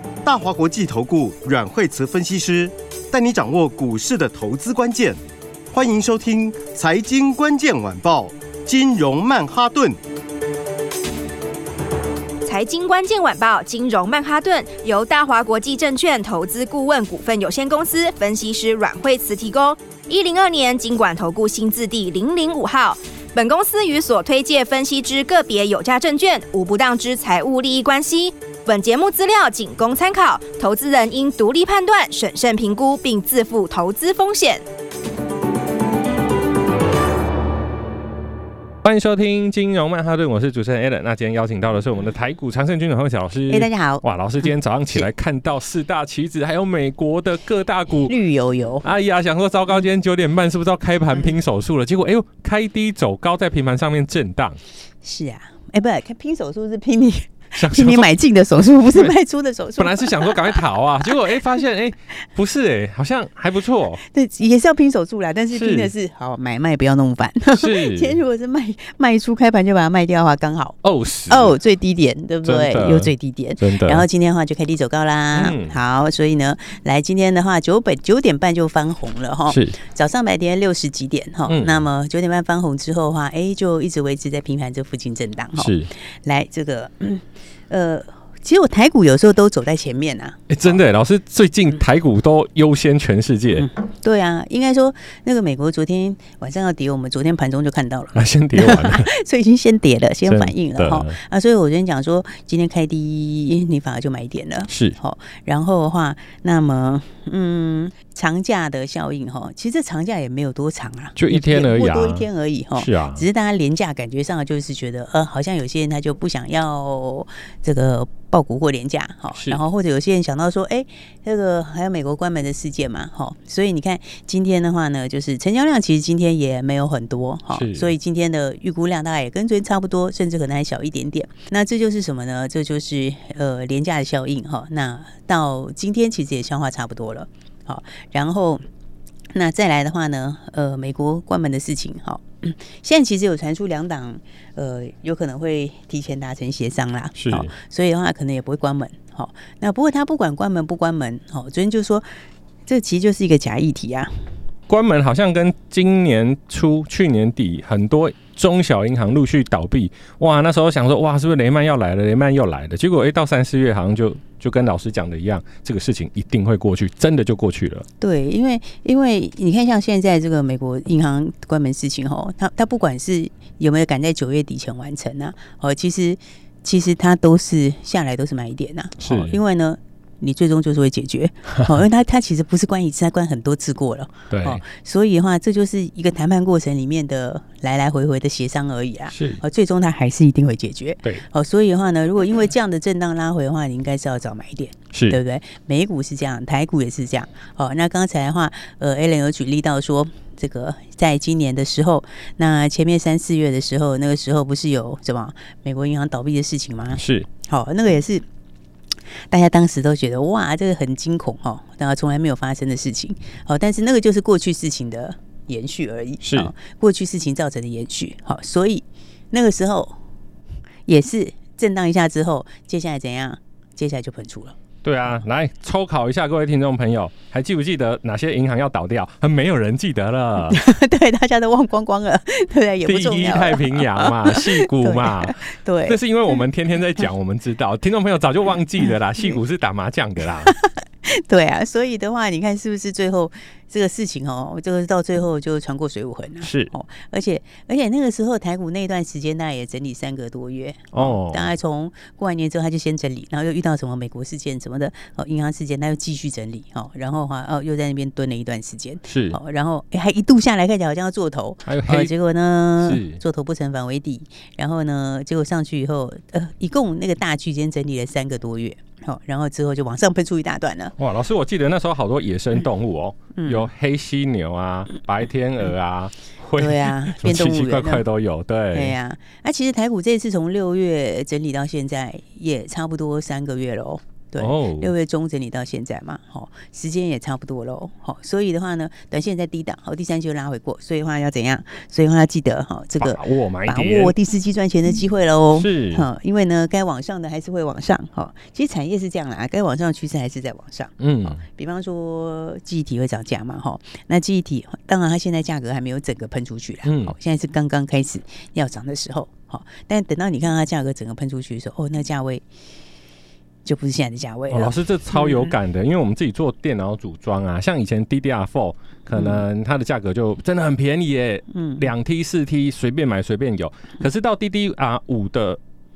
大华国际投顾阮惠慈分析师带你掌握股市的投资关键。欢迎收听《财经关键晚报》，金融曼哈顿。财经关键晚报，金融曼哈顿由大华国际证券投资顾问股份有限公司分析师阮惠慈提供。一零二年经管投顾新字第零零五号。本公司与所推介分析之个别有价证券无不当之财务利益关系。本节目资料仅供参考，投资人应独立判断、审慎评估，并自负投资风险。欢迎收听金融曼哈顿，我是主持人 Alan。那今天邀请到的是我们的台股常胜军的侯小老师。哎、大家好，哇，老师今天早上起来看到四大棋子，还有美国的各大股，绿油油，哎呀，想说糟糕，今天九点半是不是要开盘拼手速了？结果哎呦，开低走高，在平盘上面震荡，是啊，哎、不，看拼手术是拼你想拼你说买进的手术，不是对卖出的手术，本来是想说赶快逃啊，结果哎发现哎不是哎，好像还不 错，对，也是要拼手术啦，但是是拼的是好买卖不要弄反。今天是如果是卖卖出开盘就把它卖掉的话，刚好哦死哦，最低点对不对真的？有最低点。真的，然后今天的话就开低走高啦，嗯好，所以呢，来今天的话九本九点半就翻红了哈，是早上白天六十几点哈，嗯那么九点半翻红之后的话，哎，就一直维持在平盘这附近震荡哈，是来这个， 嗯呃，其实我台股有时候都走在前面啊。哎真的，老师最嗯近台股都优先全世界对啊，应该说那个美国昨天晚上要跌，我们昨天盘中就看到了， 啊，先跌完了，所以已经先跌了，先反应真的了哈。啊，所以我昨天讲说，今天开低，你反而就买一点了。是好，然后的话，那么嗯，长假的效应哈，其实这长假也没有多长啊，就一天而已啊也不过多一天而已哈。是啊，只是大家廉价感觉上就是觉得，呃，好像有些人他就不想要这个报国过廉价，哈，是然后或者有些人想到说，哎、这个还有美国关门的事件嘛，哈，所以你看今天的话呢，就是成交量其实今天也没有很多，哈是，所以今天的预估量大概也跟昨天差不多，甚至可能还小一点点。那这就是什么呢？这就是呃廉价的效应，哈，那到今天其实也消化差不多了，好，然后。那再来的话呢，呃，美国关门的事情，哈、 现在其实有传出两党，呃，有可能会提前达成协商啦，是哦，所以的话可能也不会关门，好、那不过他不管关门不关门，好、昨天就说这其实就是一个假议题啊，关门好像跟今年初、去年底很多中小银行陆续倒闭，哇，那时候想说哇，是不是雷曼要来了？雷曼又来了，结果诶，到三四月好像就就跟老师讲的一样，这个事情一定会过去，真的就过去了。对，因为因为你看像现在这个美国银行关门事情，吼，他他不管是有没有赶在九月底前完成啊，哦，其实其实他都是下来都是买点呐、啊，是哦因为呢。你最终就是会 解决，好、因为他他其实不是关一次，他关很多次过了，对，哦，所以的话，这就是一个谈判过程里面的来来回回的协商而已啊。是，哦，最终它还是一定会解决。对，哦，所以的话呢，如果因为这样的震荡拉回的话，你应该是要早买一点，对是，不对？美股是这样，台股也是这样。哦，那刚才的话，呃 a l n 有举例到说，这个在今年的时候，那前面三四月的时候，那个时候不是有什么美国银行倒闭的事情吗？是，好、那个也是大家当时都觉得哇，这个很惊恐哦，然后从来没有发生的事情。好、但是那个就是过去事情的延续而已，是哦过去事情造成的延续。好、所以那个时候也是震荡一下之后，接下来怎样？接下来就喷出了。对啊。来抽考一下各位听众朋友，还记不记得哪些银行要倒掉？啊没有人记得了，对，大家都忘光光了，对不 对？也第不重一要太了。平洋 嘛，戏谷嘛，对这，是因为我们天天在讲，我们知道，听众朋友早就忘记了 啦，戏谷是打麻将的啦。对啊，所以的话，你看是不是最后这个事情哦，这个到最后就穿过水舞痕啊？是哦，而且而且那个时候台股那段时间，大概也整理三个多月，哦大概从过完年之后，他就先整理，然后又遇到什么美国事件什么的，哦，银行事件，他又继续整理，哦，然后哈、哦，又在那边蹲了一段时间，是哦，然后诶还一度下来，看起来好像要做头。还有哦，黑结果呢哎是，做头不成反为底，然后呢，结果上去以后，呃，一共那个大区间整理了三个多月，好、然后之后就往上喷出一大段了。哇，老师，我记得那时候好多野生动物哦，嗯有黑犀牛啊、白天鹅啊，灰，对啊 什么变动奇物奇园怪怪啊。都有。对，对啊呀、那、其实台股这一次从六月整理到现在，也差不多三个月了哦。对，哦六月中整理到现在嘛，好、时间也差不多喽，好、所以的话呢，短线在低档，好、第三季就拉回过，所以的话要怎样？所以的话要记得哈、这个把握买把点握第四季赚钱的嗯机会喽。是哈，因为呢，该往上的还是会往上哈、其实产业是这样啦，该往上的趋势还是在往上。嗯，比方说记忆体会涨价嘛，哈，那记忆体当然它现在价格还没有整个喷出去啦，嗯好，现在是刚刚开始要涨的时候，好，但等到你看它价格整个喷出去的时候，哦，那价位就不是现在的价位哦，了，老师这超嗯有感的，因为我们自己做电脑组装啊，像以前 DDR4，可能它的价格就真的很便宜耶，嗯，两 T 四 T 随便买随便有。可是到 DDR 五的